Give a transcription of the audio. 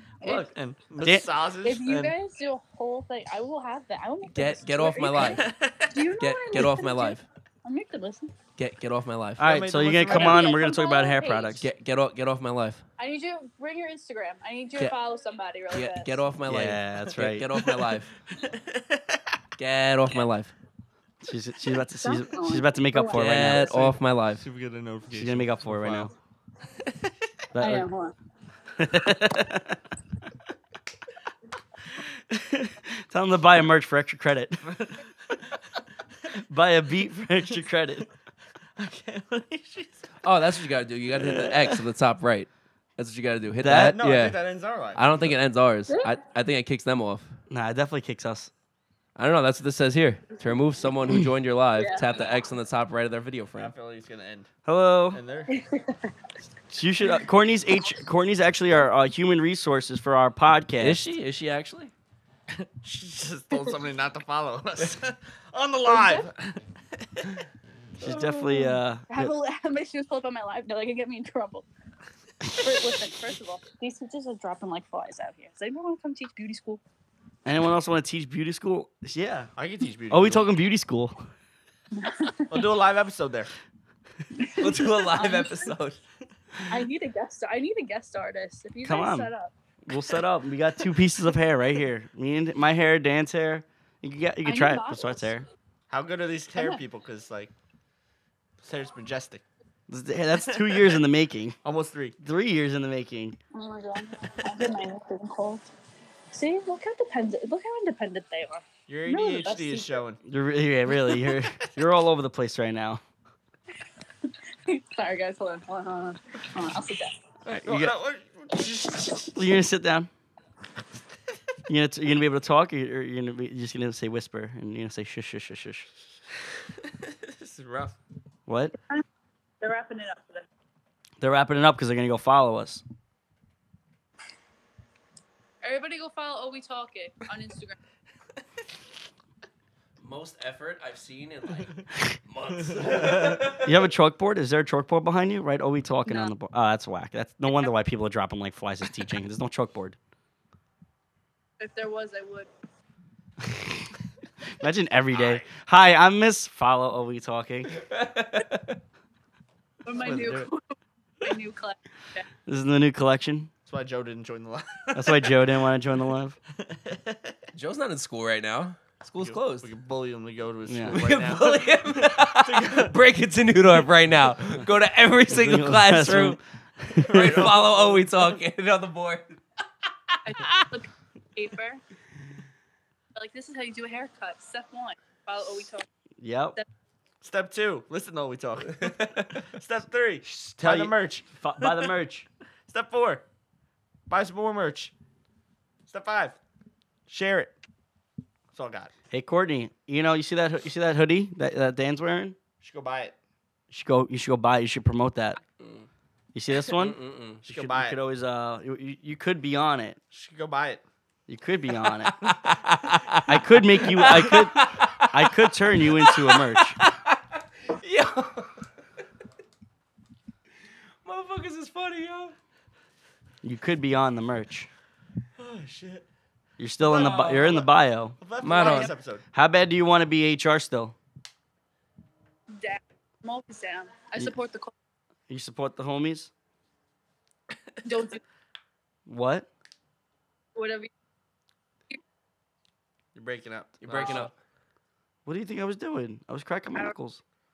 Look, and Dan- massages. If you and guys do a whole thing, I will have that. I will make them Get listen get to off it. my live. Do you know Get what I get make off them my do? live. I make them listen. Get get off my live. All right, so you're gonna come on and we're gonna talk about hair products. Get get off get off my live. I need you to bring your Instagram. I need you Get- to follow somebody really Get fast. get off my live. Yeah, that's Get- right. Get off my live. Get off my live. She's she's about to she's, she's about to make up for it right now. Get off my live. we get a She's gonna make up for it right now. That, I like- am. Hold on. Tell them to buy a merch for extra credit. buy a beat for extra credit. Okay, what did she say? Oh, that's what you gotta do. You gotta hit the X on the top right. That's what you gotta do. Hit That? that. No, I yeah. think that ends our life. I don't think it ends ours. I, I think it kicks them off. Nah, it definitely kicks us. I don't know. That's what this says here. To remove someone who joined your live, Yeah. tap the X on the top right of their video I frame. feel like it's gonna end. Hello. And there. So you should. Uh, Courtney's H. Courtney's actually our uh, human resources for our podcast. Is she? Is she actually? She just told somebody not to follow us on the live. She's definitely. Uh, I have a, make sure to pull up on my live. No, they can get me in trouble. First, listen, first of all, these teachers are dropping like flies out here. Does anyone want to come teach beauty school? anyone else want to teach beauty school? Yeah. I can teach beauty. Oh, we school. talking beauty school. We'll do a live episode there. We'll do a live episode. I need a guest. I need a guest artist. If you Come guys on. set up, We'll set up. We got two pieces of hair right here. Me and my hair, Dan's hair. You can get. You I can need try it. models. Besides hair. How good are these hair Okay. people? Because like, this hair's majestic. That's two years in the making. Almost three. Three years in the making. oh my god, I get my neck getting cold. See, look how dependent. Look how independent they are. Your No, ADHD that's is secret. showing. You're re- yeah, really. You're you're all over the place right now. Sorry, guys. Hold on. Hold on. Hold on. Hold on. I'll sit down. You got- You're gonna sit down. You're gonna, t- you're gonna be able to talk, or you're, you're gonna be you're just gonna say whisper, and you're gonna say shush, shush, shush, shush. this is rough. What? They're wrapping it up. They're wrapping it up because they're gonna go follow us. Everybody, go follow Oh We Talk It on Instagram. Most effort I've seen in like months. You have a chalkboard? Is there a chalkboard behind you? Right? Oh, we talking on No. the board. Oh, that's whack. That's no wonder why people are dropping like flies is teaching. There's no chalkboard. If there was, I would. Imagine every day. Hi, I'm Miss Follow. Oh, we talking. Or my Let's new, do my new class. This is the new collection. That's why Joe didn't join the live. That's why Joe didn't want to join the live. Joe's not in school right now. School's closed. We can bully him to go to his Yeah. school right now. Bully him. Break into Newdorf right now. Go to every single classroom. Right, follow Oh We Talking on the board. I just flip paper. Like this is how you do a haircut. Step one. Follow Oh We Talk. Yep. Step two, listen to all we talk. Step three, tell buy the you- merch. F- buy the merch. Step four, buy some more merch. Step five, share it. That's all I got. Hey Courtney, you know you see that you see that hoodie that, that Dan's wearing? You You should go buy it. should go. You should go buy. it. You should promote that. You see this one? You Mm-mm-mm. You should could- go you buy it. could You always uh you- you, you could be on it. should go buy it. You could be on it. I could make you. I could. I could turn you into a merch. Yo. Motherfuckers is funny, yo. You could be on the merch. Oh shit. You're still in the. Bi- you're in the bio. I've left Mine out on. this episode. How bad do you want to be HR still? Down. I'm always down. I support the cause. You support the homies? Don't do What? whatever. you- You're breaking up. You're breaking up. What do you think I was doing? I was cracking my knuckles.